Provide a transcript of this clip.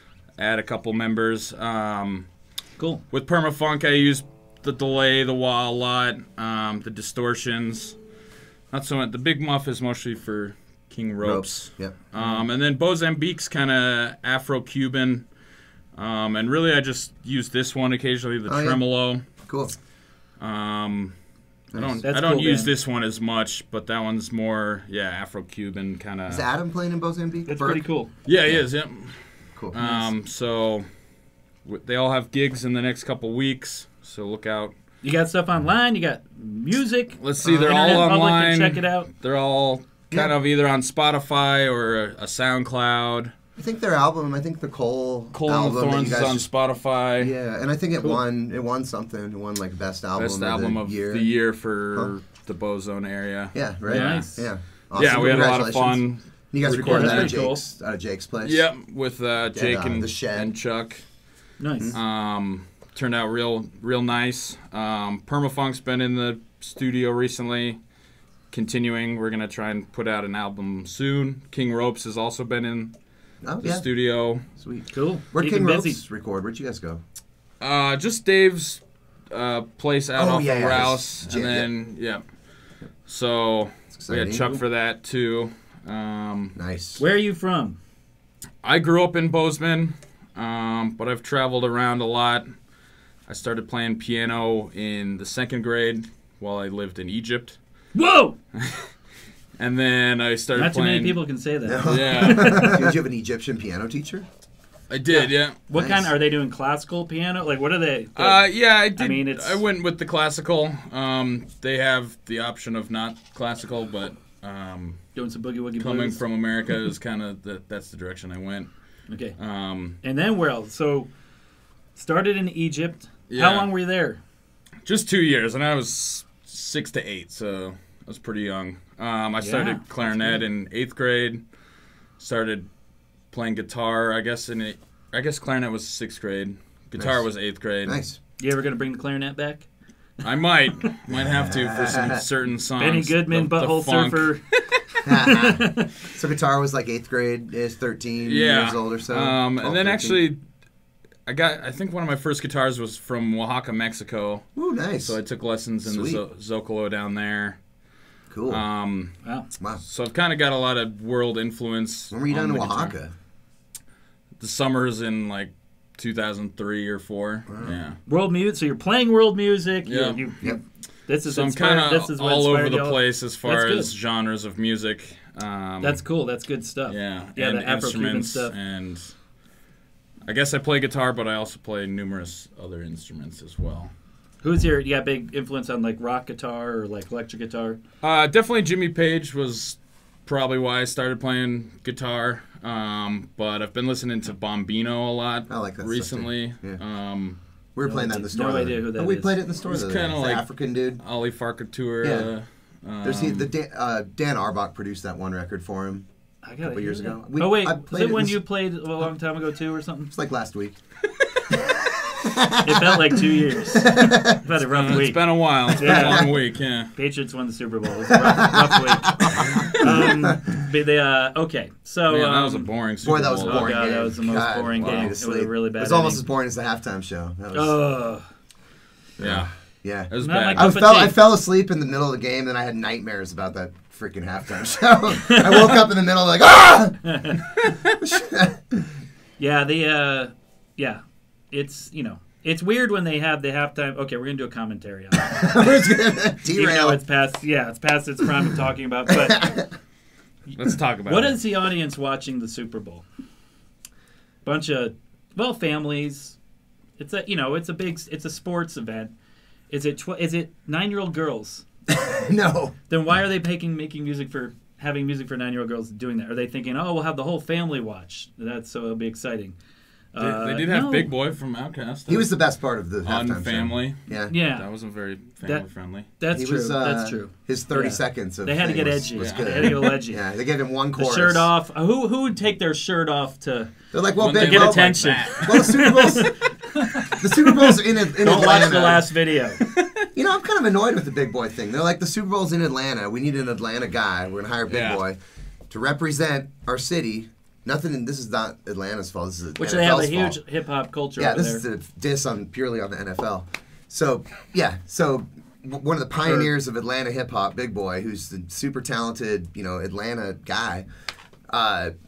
add a couple members. Um, Cool. with Permafunk, I use the delay, the wah a lot, um, the distortions. Not so much. The big muff is mostly for King Ropes. Yep. Um, and then Bozambique's kind of Afro-Cuban. Um, and really, I just use this one occasionally, the Oh, yeah. tremolo. Cool. Um, I don't. That's I don't cool, use Dan. this one as much, but that one's more, yeah, Afro-Cuban kind Is of. Adam playing in Bozambique? That's Burke? pretty cool. Yeah, he is. Yep. Cool. Um, so w- they all have gigs in the next couple weeks, so look out. You got stuff online. You got music. Let's see, they're all Uh, Internet public can online. check it out. They're all kind Yeah. of either on Spotify or a, a SoundCloud. I think their album. I think the Cole, Cole and the album. that Thorns you is guys on just- Spotify. yeah, and I think it Cool. won. It won something. It won like best album. Best of album the of year. the year for the Bozone area. Yeah. Right. Yeah. Nice. Yeah. Yeah, Awesome. we had a lot of Congratulations. fun. You guys recording recorded that that. at Pretty cool. Jake's, out of Jake's place. Yep, with uh, Jake uh, and, The Shed. and Chuck. Nice. Um, turned out real, real nice. Um, Permafunk's been in the studio recently. Continuing, we're gonna try and put out an album soon. King Ropes has also been in Oh the yeah. studio. Sweet. Cool. Where'd Keep 'em King busy. Ropes record? Where'd you guys go? Uh, just Dave's uh, place out Oh, off yeah, of yeah, Rouse, it's- and yeah, then yeah. So It's we had exciting. Chuck for that too. Um, Nice. Where are you from? I grew up in Bozeman, um, but I've traveled around a lot. I started playing piano in the second grade while I lived in Egypt, Whoa! and then I started Not too playing. many people can say that. Yeah, Did you have an Egyptian piano teacher? I did. Yeah, What Nice. kind are they doing? Classical piano? Like what are they? Uh, yeah, I did. I mean, it's- went with the classical. Um, they have the option of not classical, but um, doing some boogie woogie coming blues. from America is kind of the, that's the direction I went. okay. Um, And then where else? So started in Egypt. Yeah. How long were you there? just two years, and I was six to eight, so I was pretty young. Um, I Yeah, started that's clarinet in eighth grade. Started playing guitar, I guess. In it, I guess clarinet was sixth grade. Guitar Nice. was eighth grade. Nice. You ever gonna bring the clarinet back? I might, might have to for some certain songs. Benny Goodman, Um, The- the Butthole funk. Surfer. so guitar was like eighth grade, is thirteen yeah. years old or so. Um, 12, and then 13. actually, I got I think one of my first guitars was from Oaxaca, Mexico. Ooh, nice. So I took lessons in Sweet. the Zo- Zocalo down there. cool. Um, Wow. wow. so I've kind of got a lot of world influence. When were you on down in the guitar. Oaxaca? The summers in like 2003 or four. Yeah. World music. So you're playing world music. you- Yeah. You, Yep. This is So I'm inspired- kind this is of what all over inspired the y'all. place as far That's good. as genres of music. Um, That's cool. That's good stuff. yeah, Yeah. and the Afro-Cuban instruments stuff. and. I guess I play guitar, but I also play numerous other instruments as well. Who's your? You got big influence on like rock guitar or like electric guitar. Uh, definitely Jimmy Page was probably why I started playing guitar. Um, but I've been listening to Bombino a lot I like that stuff, too. recently. Yeah. um, We were playing that in idea- the store. no the other idea day. who that Oh, we is. played it in the store. He's the other day. kinda It's the like- African dude. Ollie Farkatura. Um, There's he, the Dan, uh, Dan Arbach produced that one record for him. I got Couple years ago. We- oh wait, I was played it it when this- you played a long time ago too, or something? It's like last week. It felt like two years. About a rough It's week. been a while. It's been Yeah. a long week. Yeah. Patriots won the Super Bowl. It was a rough, rough week. Um, but they, uh, okay, so Man, that um, was a boring. Super Boy, that was a Bowl. boring Oh, God, game. that was the most God, boring put me game. to It was a sleep. really It bad Oh. was almost inning. as boring as the halftime show. That was, Ugh. Yeah, yeah. it was Not bad. like- I Cup of fell, tea. I fell asleep in the middle of the game, and I had nightmares about that freaking halftime show. I woke up in the middle, like, ah! yeah, the uh, yeah, it's you know. It's weird when they have the halftime. Okay, we're gonna do a commentary on it. Even though Derail. it's past, yeah, it's past its prime of talking about. But Let's talk about what it. is the audience watching the Super Bowl? Bunch of well, families. It's a you know, it's a big, it's a sports event. Is it tw- is it nine year old girls? no. then why are they making making music for having music for nine year old girls doing that? Are they thinking, oh, we'll have the whole family watch? That's so it'll be exciting. Uh, They, they did have Big Boy from Outkast. He was the best part of the halftime on Family. show. Yeah. Yeah, That wasn't very family friendly. that's He true. was, uh, that's true. His 30 Yeah. seconds of They had to thing get was, edgy. was They had to good. get a little edgy. Yeah, they gave him one The chorus. shirt off. Uh, Who who would take their shirt off to They're like, well, When they big, get well, look like attention? that. Well, the Super Bowls. the Super Bowls in, in Don't Atlanta. watch the last video. You know, I'm kind of annoyed with the big boy thing. They're like, the Super Bowl's in Atlanta. We need an Atlanta guy. We're gonna hire a big Yeah. boy to represent our city. Nothing. in- This is not Atlanta's fault. This is Which NFL's they have a fault. huge hip hop culture Yeah, over this there. is a diss on purely on the NFL. So yeah, so w- one of the pioneers of Atlanta hip hop, Big Boy, who's the super talented, you know, Atlanta guy. Uh,